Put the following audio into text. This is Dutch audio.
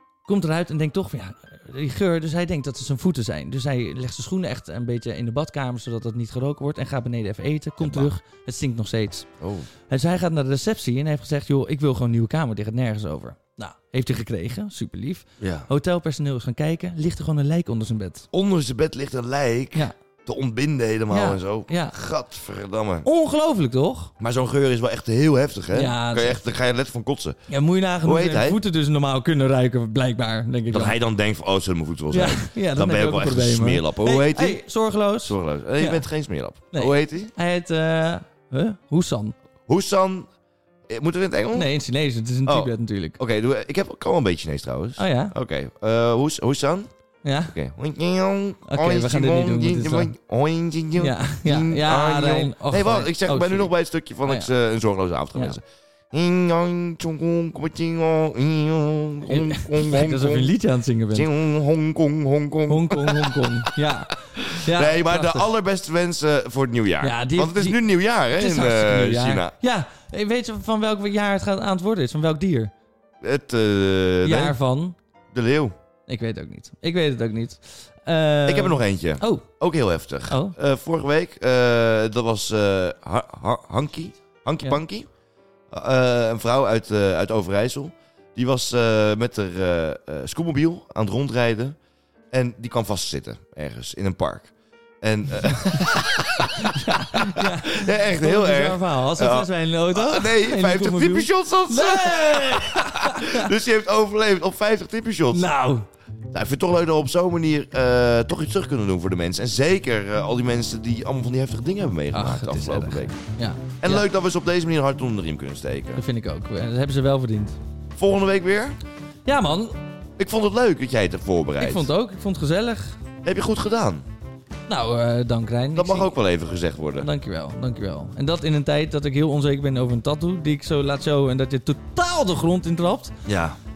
Komt eruit en denkt toch van ja, die geur. Dus hij denkt dat het zijn voeten zijn. Dus hij legt zijn schoenen echt een beetje in de badkamer, zodat dat niet geroken wordt. En gaat beneden even eten, komt Het mag. terug. Het stinkt nog steeds. oh. En zij gaat naar de receptie en heeft gezegd: joh, ik wil gewoon een nieuwe kamer. Dit gaat nergens over. Nou, heeft hij gekregen. Super lief. Ja. Hotelpersoneel is gaan kijken. Ligt er gewoon een lijk onder zijn bed. Onder zijn bed ligt een lijk. Ja. Te ontbinden helemaal Ja. en zo. Ja. Oh. Gadverdamme. Ongelooflijk toch? Maar zo'n geur is wel echt heel heftig, hè? Ja, kan dat- je echt, daar ga je net van kotsen. Ja, moet je nagaan Hoe hoe heet zijn hij? voeten dus normaal kunnen ruiken, blijkbaar. Denk ik Dat dan. hij dan denkt van, oh, dat moet mijn voet wel ja, zijn. ja, Dan ben je heb ook wel echt een problemen. smeerlap. Hoe heet hij? Hey, zorgeloos. Zorgeloos. Eh, Je Ja. bent geen smeerlap. Nee. Hoe heet hij? Hij heet. eh huh? Hoesan. Oh. Hoesan... Eh, Moet het in het Engels? Nee, in Chinees. Het is in Oh. Tibet natuurlijk. Oké, doe- ik heb ook al een beetje Chinees trouwens. Oh ja. Oké, eh, Hoes- Hoesan? Ja. Oké. Oké, we gaan dit niet doen, want dit is lang. doen. Ja, ja, ja, Rijn. Och, nee, wacht, Rijn. ik zeg, Oh, ik ben nu sorry. nog bij het stukje van Oh, ik, eh, een zorgeloze avond gaan Ja. wensen. Hongkong, Het lijkt alsof je een liedje aan het zingen bent. Hongkong, Hongkong. Hongkong, Hongkong. Ja. ja. Nee, maar de prachtig. allerbeste wensen eh, voor het nieuwjaar. Ja, die- Want het is die- nu nieuwjaar hè, Het is in hartstikke eh, nieuwjaar. China. Ja, eh, weet je van welk jaar het gaat, aan het worden is? Van welk dier? Het eh, nee, jaar van? de leeuw. Ik weet het ook niet. Ik weet het ook niet. Eh, Ik heb er nog eentje. Oh, Ook heel heftig. oh. Eh, vorige week, eh, dat was eh, Ha- Ha- Hanky, Hanky Ja. Panky. Eh, een vrouw uit, eh, uit Overijssel. Die was eh, met haar eh, eh, scootmobiel aan het rondrijden. En die kwam vastzitten ergens in een park. En eh, Ja, ja, echt heel Bizar erg. Verhaal. Als het Ja. was bij een auto. Ah, nee, En die 50 komt met type shots had ze. dus die heeft overleefd op 50 type shots. Nou, Nou, ik vind het toch leuk dat we op zo'n manier eh, toch iets terug kunnen doen voor de mensen. En zeker eh, al die mensen die allemaal van die heftige dingen hebben meegemaakt Ach, de het is afgelopen week. ja. En Ja, leuk dat we ze op deze manier hard onder de riem kunnen steken. Dat vind ik ook. Eh, Dat hebben ze wel verdiend. Volgende week weer. Ja, man. Ik vond het leuk dat jij het hebt voorbereid. Ik vond het ook. Ik vond het gezellig. Heb je goed gedaan. Nou, eh dank Rijn. Dat Ik mag zie- Nou. ook wel even gezegd worden. Dankjewel, dankjewel. En dat in een tijd dat ik heel onzeker ben over een tattoo die ik zo laat showen en dat je totaal de grond intrapt. Ja.